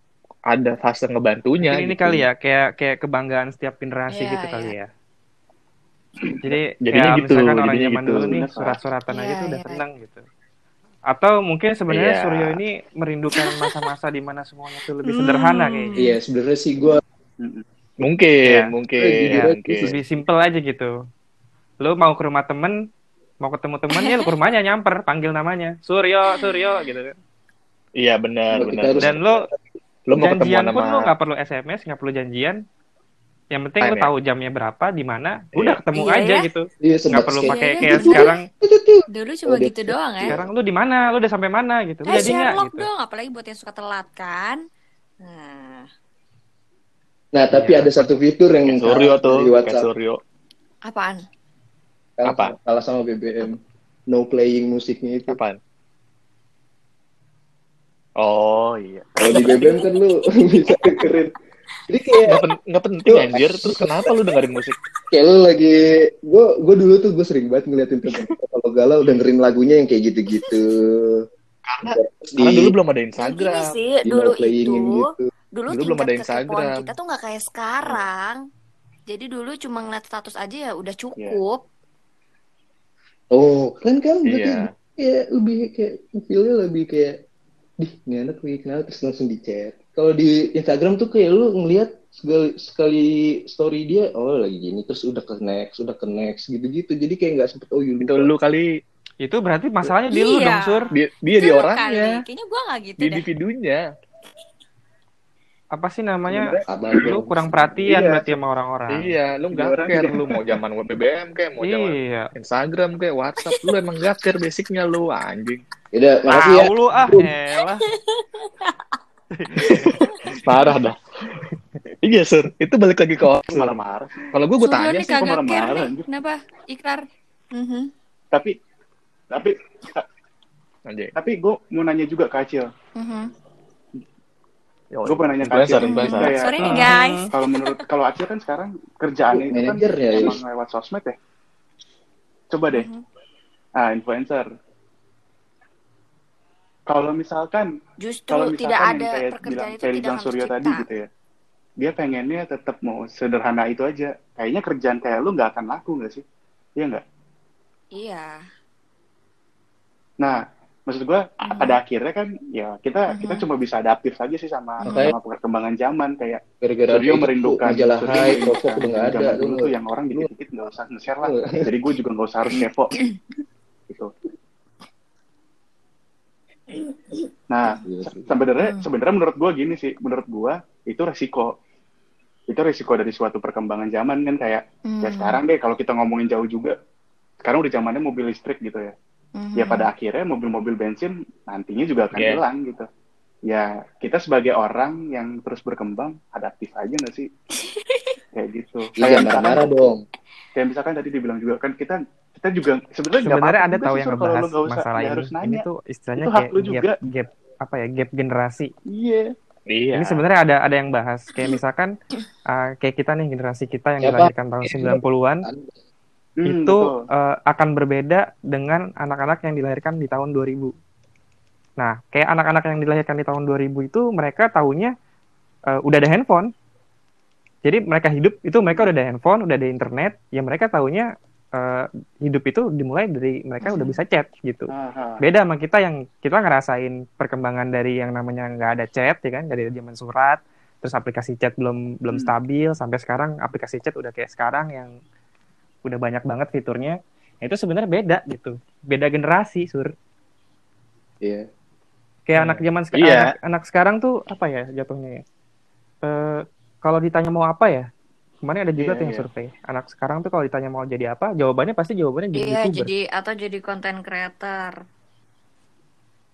ada fase ngebantunya. Mungkin ini gitu. kali ya, kayak kayak kebanggaan setiap generasi Iya, gitu kali iya. ya. Jadi Jadinya kayak gitu, misalkan orang jadinya zaman gitu. dulu nih surat-suratan aja Iya, tuh udah iya. seneng gitu. Atau mungkin sebenarnya Iya. Suryo ini merindukan masa-masa di mana semuanya tuh lebih Hmm. sederhana kayaknya. iya sebenarnya sih gua Mungkin, Iya. mungkin, aja, mungkin. Lebih simple aja gitu. Lu mau ke rumah temen, mau ketemu temen ya lu ke rumahnya nyamper, panggil namanya. Suryo, Suryo gitu kan. Iya benar, benar. Dan lu Lu mau ketemu janjian sama pun lu nggak perlu SMS, nggak perlu janjian. Yang penting lu ya? tahu jamnya berapa, di mana, Iya. udah ketemu Iya, aja ya. gitu. iya Nggak perlu pakai Iya, kayak iya. sekarang. Dulu cuma Oh, gitu doang ya. Sekarang lu di mana? Lu udah sampai mana gitu. Lu Eh jadi nggak gitu. dong, apalagi buat yang suka telat kan. Nah, nah tapi Iya. ada satu fitur yang Suryo tuh, kayak WhatsApp Suryo. apaan? Apa? kalah sama BBM no playing musiknya itu Apaan? Oh iya. kalau di BBM kan lu bisa dengerin jadi kayak Nggak, pen- nggak penting anjir. Terus kenapa lu dengerin musik? kayak lu lagi gue gue dulu tuh gue sering banget ngeliatin temen kalau galau dengerin lagunya yang kayak gitu-gitu Karena, Terus karena di- dulu belum ada Instagram. sih, di dulu itu, gitu dulu, Dulu belum ada Instagram. kita tuh nggak kayak sekarang. Jadi dulu cuma ngeliat status aja ya udah cukup. oh keren kan berarti Iya. kayak lebih kayak feelnya lebih kayak Dih, ini anak lagi kenal terus langsung di chat. Kalau di Instagram tuh kayak lu ngelihat sekali, sekali story dia, oh lagi gini, terus udah ke next, udah ke next, gitu-gitu. Jadi kayak nggak sempet, oh iya Itu lu kali Itu berarti masalahnya di lu Iya. dong, Sur. dia, dia di Itu orangnya, kali. Kayaknya gua nggak gitu di deh. individunya. Apa sih namanya? Abang Lu kurang perhatian Iya. berarti sama orang-orang. Iya, lu Di nggak orangnya. care lu mau zaman BBM kayak mau zaman Iya. Instagram kayak WhatsApp, lu emang gak care basicnya lu anjing. Udah, makasih ya. Lu ah, elah. Parah dah. iya, Sur. Itu balik lagi ke orang. marah-marah Kalau gue gue tanya sih, kok marah-marah. Kenapa? Ikrar. Mhm. tapi tapi tapi gue mau nanya juga ke Acil Mhm. Yo, gue pengen nanya ke influencer, Acil influencer. Kayak, Sorry nih Hmm. guys. kalau menurut kalau Acil kan sekarang kerjaannya itu kan ya, emang lewat sosmed ya coba deh Mhm. ah influencer kalau misalkan Justru kalau tidak misalkan ada yang kayak pekerjaan bilang itu kayak tidak bilang Suryo tadi gitu ya dia pengennya tetap mau sederhana itu aja kayaknya kerjaan kayak lu nggak akan laku nggak sih iya nggak Iya. nah maksud gue Mhm. pada akhirnya kan ya kita kita Mhm. cuma bisa adaptif aja sih sama Makanya- sama perkembangan zaman kayak Gara-gara Suryo merindukan majalah Suryo Hai, Provok udah nggak ada. dulu Lu- tuh yang orang dikit-dikit nggak usah nge-share lah jadi gue juga nggak usah harus kepo gitu nah Iya sebenarnya Hmm. sebenarnya menurut gue gini sih menurut gue itu resiko itu resiko dari suatu perkembangan zaman kan kayak ya Hmm. sekarang deh kalau kita ngomongin jauh juga sekarang udah zamannya mobil listrik gitu ya Mhm. ya pada akhirnya mobil-mobil bensin nantinya juga akan Yeah. hilang gitu ya kita sebagai orang yang terus berkembang adaptif aja nggak sih kayak gitu Iya, kayak marah-marah dong. kayak misalkan tadi dibilang juga kan kita kita juga sebenarnya nggak Sebenarnya juga tahu yang ngebahas usah masalah ini. harus Ini tuh istilahnya Itu kayak juga. gap, gap apa ya gap generasi. iya Iya. Ini sebenarnya ada ada yang bahas kayak misalkan uh, kayak kita nih generasi kita yang Siapa? dilahirkan tahun 90-an. Hmm, itu betul. eh, akan berbeda dengan anak-anak yang dilahirkan di tahun 2000. Nah, kayak anak-anak yang dilahirkan di tahun 2000 itu mereka tahunya eh, udah ada handphone. Jadi mereka hidup itu mereka udah ada handphone, udah ada internet, ya mereka tahunya eh, hidup itu dimulai dari mereka udah bisa chat gitu. Aha. Beda sama kita yang kita ngerasain perkembangan dari yang namanya nggak ada chat ya kan, dari zaman surat, terus aplikasi chat belum belum Hmm. stabil sampai sekarang aplikasi chat udah kayak sekarang yang udah banyak banget fiturnya. Nah, itu sebenarnya beda gitu. Beda generasi, Sur. Iya. Kayak Hmm. anak zaman sekarang Iya. anak, anak sekarang tuh apa ya jatuhnya ya? Eh, kalau ditanya mau apa ya? Kemarin ada juga Iya, tuh yang iya. survei. Anak sekarang tuh kalau ditanya mau jadi apa, jawabannya pasti jawabannya jadi Iya, YouTuber. jadi atau jadi konten creator.